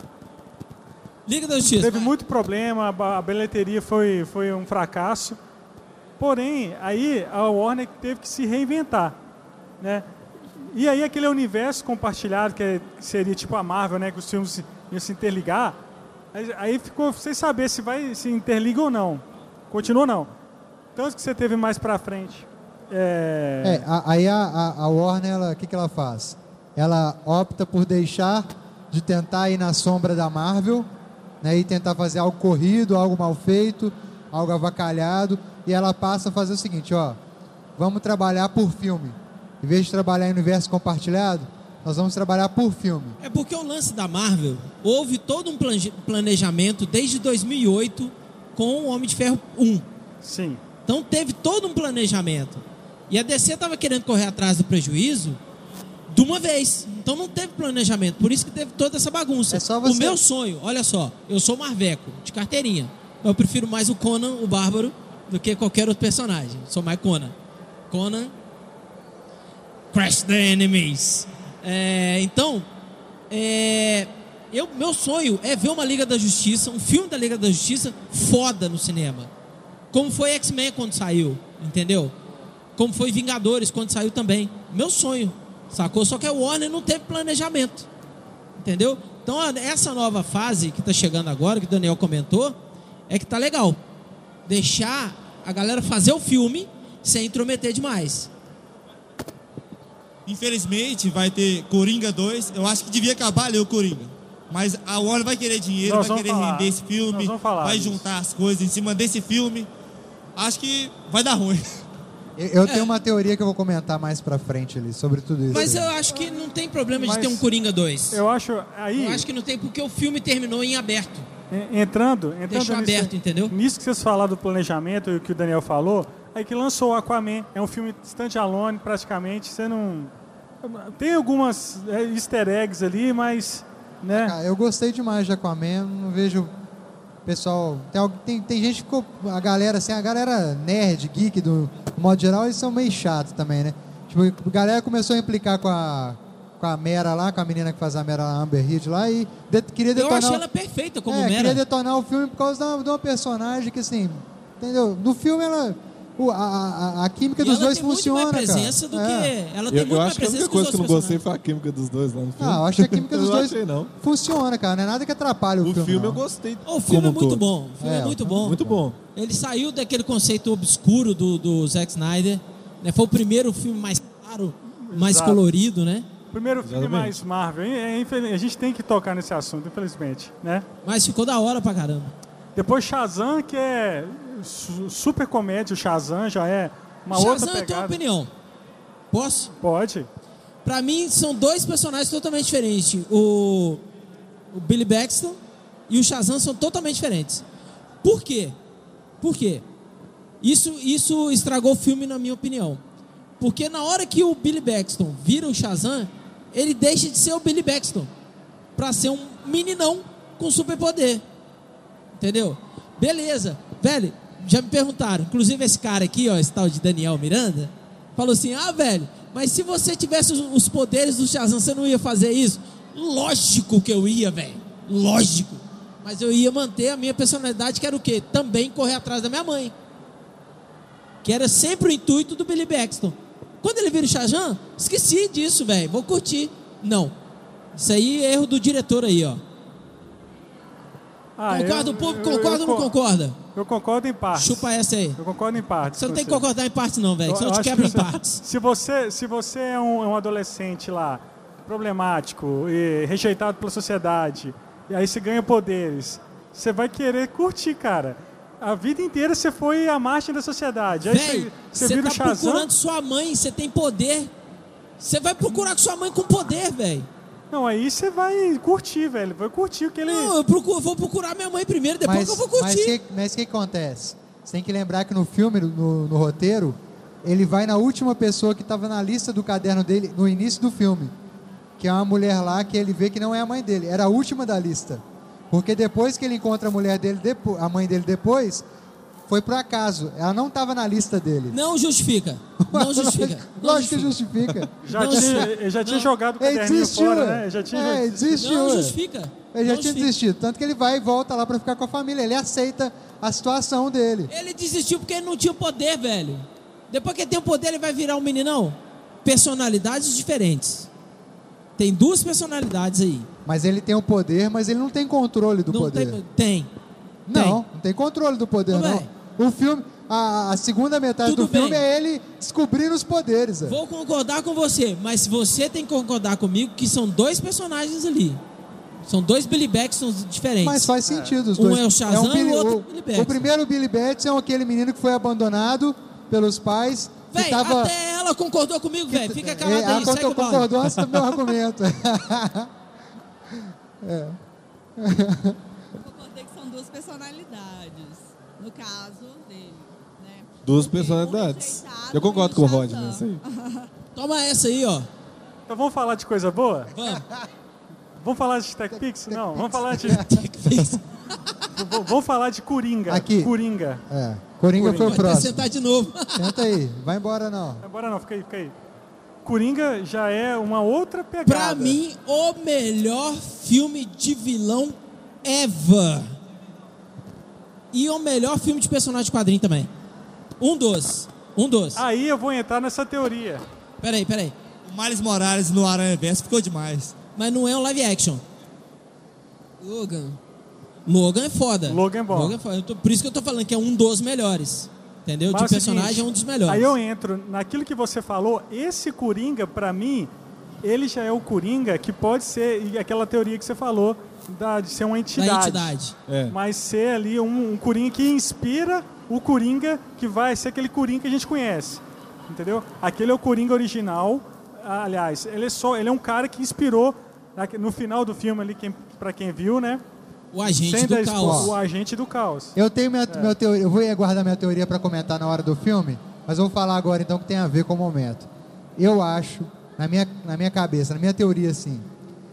Liga da Justiça. Teve vai. muito problema, a ba- a bilheteria foi, foi um fracasso. Porém, aí a Warner teve que se reinventar, né? E aí aquele universo compartilhado que é- que seria tipo a Marvel, né, que os filmes iam se interligar, aí- aí ficou sem saber se vai se interliga ou não. Continua ou não. Tanto que você teve mais pra frente. É, É, a- aí a, a, a Warner, ela- o que, que ela faz? Ela opta por deixar de tentar ir na sombra da Marvel né, e tentar fazer algo corrido, algo mal feito, algo avacalhado. E ela passa a fazer o seguinte, ó, vamos trabalhar por filme. Em vez de trabalhar em universo compartilhado, nós vamos trabalhar por filme. É porque o lance da Marvel, houve todo um planje- planejamento desde 2008 com o Homem de Ferro 1. Sim. Então teve todo um planejamento. E a DC estava querendo correr atrás do prejuízo de uma vez. Então não teve planejamento. Por isso que teve toda essa bagunça. É só você- O meu sonho, olha só, eu sou Marveco, de carteirinha. Eu prefiro mais o Conan, o Bárbaro, do que qualquer outro personagem. Sou mais Conan. Conan. Crash the Enemies. É, então, é, eu, meu sonho é ver uma Liga da Justiça, um filme da Liga da Justiça foda no cinema. Como foi X-Men quando saiu, entendeu? Como foi Vingadores quando saiu também. Meu sonho, sacou? Só que a Warner não teve planejamento, entendeu? Então, a- essa nova fase que tá chegando agora, que o Daniel comentou, é que tá legal. Deixar a galera fazer o filme sem intrometer demais. Infelizmente, vai ter Coringa 2. Eu acho que devia acabar ali o Coringa. Mas a Warner vai querer dinheiro, Nós vai vamos querer falar. render esse Nós filme, vamos falar vai disso. juntar as coisas em cima desse filme. Acho que vai dar ruim. Eu, eu tenho uma teoria que eu vou comentar mais pra frente ali, sobre tudo isso. Mas aí. eu acho que não tem problema de Mas ter um Coringa 2. Eu, Eu acho, aí, acho que não tem, porque o filme terminou em aberto. en- entrando, entrando Deixou nisso- aberto, entendeu? Nisso que vocês falaram do planejamento e o que o Daniel falou, aí que lançou o Aquaman, é um filme standalone praticamente, você não... Tem algumas é, easter eggs ali, mas, né... Cara, Ah, eu gostei demais de Aquaman, não vejo pessoal. Tem, algu- tem, tem gente que ficou. A galera, assim, a galera nerd, geek, do modo geral, eles são meio chato também, né? Tipo, a galera começou a implicar com a. Com a Mera lá, com a menina que faz a Mera a Amber Heard lá, e de- queria Eu detonar. achei ela perfeita como é, Mera. queria detonar o filme por causa de uma, de uma personagem que, assim, entendeu? No filme, ela. o- a, a- a- a química E dos ela dois tem funciona. muito mais presença cara. do É. que... Ela tem Eu, muito eu mais acho que presença a única que os coisa outros que eu não gostei personagens. foi a química dos dois lá no filme. Ah, eu acho que a química Eu dos não dois achei, não. funciona, cara. Não é nada que atrapalha o, O filme não. eu gostei. O filme como é um muito todo. bom. O filme é, É, muito bom. Muito bom. Ele saiu daquele conceito obscuro do, do Zack Snyder. né? Foi o primeiro filme mais claro, mais Exato. colorido, né? Primeiro filme Exatamente. mais Marvel. É, é, infeliz- A gente tem que tocar nesse assunto, infelizmente, né? Mas ficou da hora pra caramba. Depois Shazam, que é su- super comédia. O Shazam já é uma Shazam, outra eu tenho uma pegada. opinião. Posso? Pode. Pra mim, são dois personagens totalmente diferentes. O, o Billy Baxton e o Shazam são totalmente diferentes. Por quê? Por quê? Isso, isso estragou o filme, na minha opinião. Porque na hora que o Billy Baxton vira o Shazam, ele deixa de ser o Billy Baxton pra ser um meninão com superpoder. Entendeu? Beleza. Velho, já me perguntaram. Inclusive, esse cara aqui, ó, esse tal de Daniel Miranda, falou assim: ah, velho, mas se você tivesse os, os poderes do Shazam, você não ia fazer isso? Lógico que eu ia, velho. Lógico. Mas eu ia manter a minha personalidade, que era o quê? Também correr atrás da minha mãe. Que era sempre o intuito do Billy Baxton. Quando ele vira o Shazam, esqueci disso, velho. Vou curtir. Não. Isso aí é erro do diretor aí, ó. Ah, concorda eu- o público? eu- eu Concorda ou não con- concorda? Eu concordo em partes. Chupa essa aí. Eu concordo em partes. Você não com tem É que concordar em partes, não, velho. Eu- Senão eu eu te acho que quebra em você- partes. Se você, se você é, um, é um adolescente lá, problemático, e rejeitado pela sociedade, e aí você ganha poderes, você vai querer curtir, cara. A vida inteira você foi à margem da sociedade. Aí Velho, você, você vira tá o Shazam. procurando sua mãe, você tem poder. Você vai procurar sua mãe com poder, velho. Não, aí você vai curtir, velho. Vai curtir o que ele. Não, eu procuro, vou procurar minha mãe primeiro, depois que eu vou curtir. Mas o que, mas que acontece? Você tem que lembrar que no filme, no, no roteiro, ele vai na última pessoa que estava na lista do caderno dele no início do filme. Que é uma mulher lá que ele vê que não é a mãe dele. Era a última da lista. Porque depois que ele encontra a mulher dele, depo- a mãe dele depois, foi por acaso. Ela não estava na lista dele. Não justifica. Não justifica. Não Lógico que justifica. Já Não, tinha, sim. eu já tinha Não. jogado o Ele caderninho desistiu. fora, né? Eu Já tinha É, ele desistiu. Não ué. justifica. Ele já Não tinha justifica. desistido. Tanto que ele vai e volta lá pra ficar com a família. Ele aceita a situação dele. Ele desistiu porque ele não tinha o poder, velho. Depois que ele tem o poder, ele vai virar um meninão. Personalidades diferentes. Tem duas personalidades aí. Mas ele tem o poder, mas ele não tem controle do não poder. Tem. tem. Não, não tem controle do poder, Tudo não. bem. O filme, a, a segunda metade Tudo do filme bem. é ele descobrindo os poderes. é. Vou concordar com você, mas você tem que concordar comigo que são dois personagens ali. São dois Billy Baxtons diferentes. Mas faz sentido os Um dois. é o Shazam e o outro é o o Billy Batson. O primeiro Billy Batson é aquele menino que foi abandonado pelos pais. Véi, que tava, É, ah, até ela concordou comigo, velho. Fica calado ela aí, segue o baile. concordou antes do é meu argumento. Eu concordei que são duas personalidades. No caso dele. Né? Duas Porque um personalidades. rejeitado Eu concordo com o Rod Shazam. nessa aí. Toma essa aí, ó. Então vamos falar de coisa boa? Vamos. Vamos falar de Tech Pix? Não, vamos falar de. v- vamos falar de Coringa. Aqui. Coringa. É, Coringa foi o Vai próximo. sentar de novo. Senta aí, vai embora não. Agora não, fica aí, fica aí. Coringa já é uma outra pegada. Pra mim, o melhor filme de vilão ever. E o melhor filme de personagem de quadrinho também. Um dos. Um dos. Aí eu vou entrar nessa teoria. Peraí, peraí. O Miles Morales no Aranha Verso ficou demais. Mas não é um live action. Logan. Logan é foda. Logan é bom. é foda. Eu tô- por isso que eu tô falando que é um dos melhores. Entendeu? Mas de é o seguinte, personagem é um dos melhores. Aí eu entro naquilo que você falou, esse Coringa, pra mim, ele já é o Coringa que pode ser, e aquela teoria que você falou, da- de ser uma da entidade. entidade. É. Mas ser ali um, um Coringa que inspira o Coringa que vai ser aquele Coringa que a gente conhece. Entendeu? Aquele é o Coringa original. Ah, Aliás, ele é só, ele é um cara que inspirou na- no final do filme ali, quem, para quem viu, né? O agente Sem dar do spoiler, caos. O agente do caos. Eu tenho minha, meu teoria, eu vou guardar minha teoria para comentar na hora do filme, mas eu vou falar agora então que tem a ver com o momento. Eu acho, na minha, na minha cabeça, na minha teoria assim,